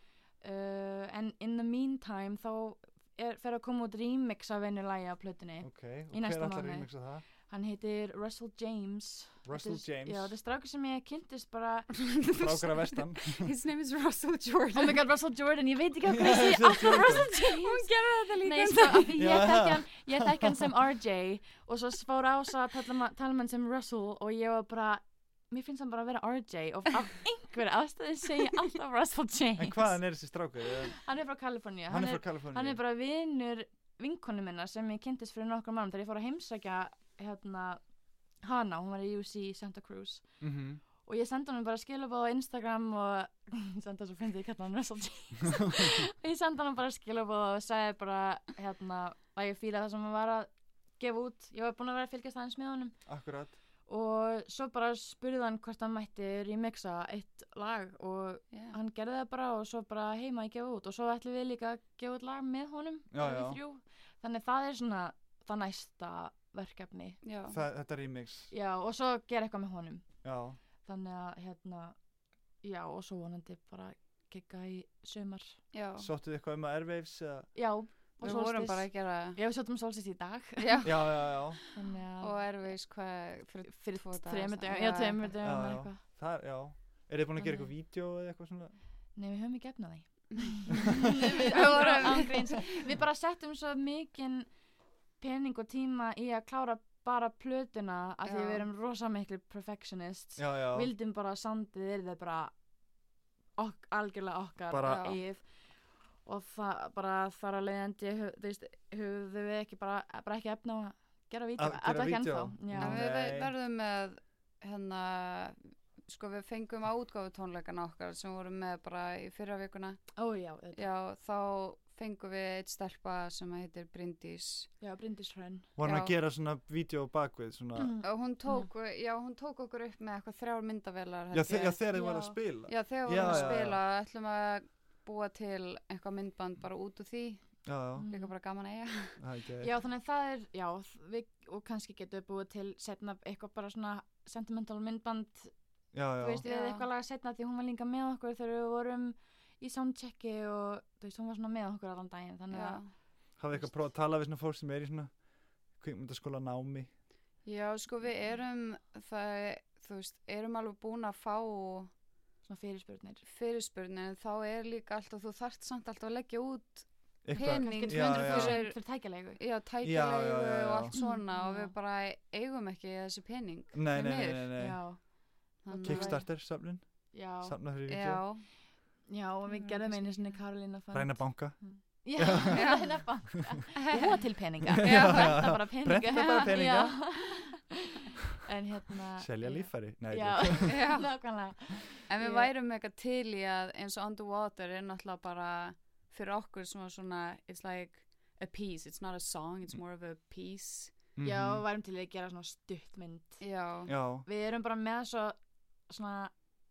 Uh, en in the meantime þá er, fer að koma út remix af einu lægi á plötunni. Ok, og Í næsta hver allar mánuði. remixa það? Hann heitir Russell James. Russell Þetta er- Já, þetta James, er strákur sem ég kynntist bara frákara vestan His name is Russell Oh Jordan. my god, Russell Jordan, ég veit ekki hvað ég segi Russell alltaf Russell James. Hún gerði þetta líka. um Nei, sko, af því Já. ég þekki hann, ég þekki hann sem RJ og svo fór Ása að tala ma- tala um hann sem Russell og ég var bara, mér finnst hann bara að vera RJ og af einhverju aðstæði segi ég alltaf Russell James. En hvaðan er þessi strákur? Eða- Hann er frá Kaliforníu, Hann er frá Kaliforníu hann er bara vinur vinkonu minna sem ég kynntist fyrir nokkur mannum þegar ég fór að heimsækja hérna, hana, hún var í UC Santa Cruz Mhm. og ég sendi hann bara skilabóð á Instagram og ég sendi hann svo fyndi, ég kalla hann Russell James og ég sendi hann bara skilabóð og sagði bara hérna að ég fíla það sem hann var að gefa út, ég var búin að vera að fylgjast aðeins með honum akkurat og svo bara spurði hann hvort hann mætti remixa eitt lag og Já. hann gerði það bara og svo bara heima að gefa út og svo ætlum við líka að gefa út lag með honum Já, við já. þrjú. þannig það er svona það næsta verkefni Já. Þa, þetta remix já, og svo gera eitthvað með honum já, þannig að hérna já og svo vonandi bara kikka í sömar Já. sóttu þið eitthvað um að Airwaves eða... já, og Við vorum Solstice. bara að gera já við sjóttum solstist í dag Já. já, já, já, þannig að og erfiðis hvað fyrir, fyrir tvo daga þreimur síðan. dögum já, þreimur Já, dögum já. eða eitthvað það, já er þið búin að gera Þannig- eitthvað vídeo eða eitthvað svona nei, við höfum ekki efnað því Við Við vorum vorum- ángríns. Við bara settum svo mikinn pening og tíma í að klára bara plötuna af því Já. við erum rosa miklu perfectionists já, já, vildum bara að sandið er það bara ok, algjörlega okkar Bara- Já. eigið og það bara þar að leiðandi hö- þú veist, höfðu við ekki bara, bara ekki efna á að gera vídeo, Að gera Mm. allavega ekki vídeó. ennþá. Já. En Nei. við ve- verðum með hérna sko við fengum á útgáfu tónleikana okkar sem vorum með bara í fyrra vikuna Ó já, auðvitað. já þá fengum við eitt stelpa sem að heitir Bryndís já, Bryndís Hrönn vorum að já. gera svona vídeo bakvið svona, Mm. og hún tók, já, hún tók okkur upp með eitthvað þrjár myndavélar já, held þe ég. já, þegar þið voru að Já. spila já Já, þegar vorum já, að já. spila ætlum að búa til eitthvað myndband bara út úr því já, já, líka bara gaman að eiga það er ekki Mm. Já, þannig að það er, já, þ- við, og kannski getum við búið til setna eitthvað bara svona sentimental myndband, já, þú veist, já, við Já. eitthvað laga setna því hún var líka með okkur þegar við vorum í soundchecki og, þú veist, hún var svona með okkur allan daginn, þannig já. að, hafið eitthvað prófað að tala við svona fólk sem er í svona kvikmyndaskóla námi já sko við erum það, þú veist, erum alveg búin að fá svona fyrirspurnir. fyrirspurnin en þá er líka alltaf, þú þarft samt alltaf að leggja út eitthvað, pening Kannski Já, 200 já. fyrir, fyrir tækjalegu. já, Já, tækilegu já, já, já. og allt svona Mm, og já. við bara eigum ekki þessi pening nei, nei, nei, miður. nei, nei. Já, Þannig að- Kickstarter safnin, já, safna fyrir vídeo já, já, og við Mm, gerðum kannski. einu sinni Karolina Fund. ræna banka Já, ræna banka. Búa til peninga. Já. Prenta bara peninga. Prenta bara peninga. Já. En hérna. selja já. líffæri nei, Já, ég- Já. nákvæmlega. en við Ég- værum eitthvað til í að eins og Underwater er náttúrulega bara fyrir okkur sem var svona it's like a piece, it's not a song it's more of a piece Já, Mhm. við værum til í að gera svona stuttmynd. já, já, Við erum bara með svo, svona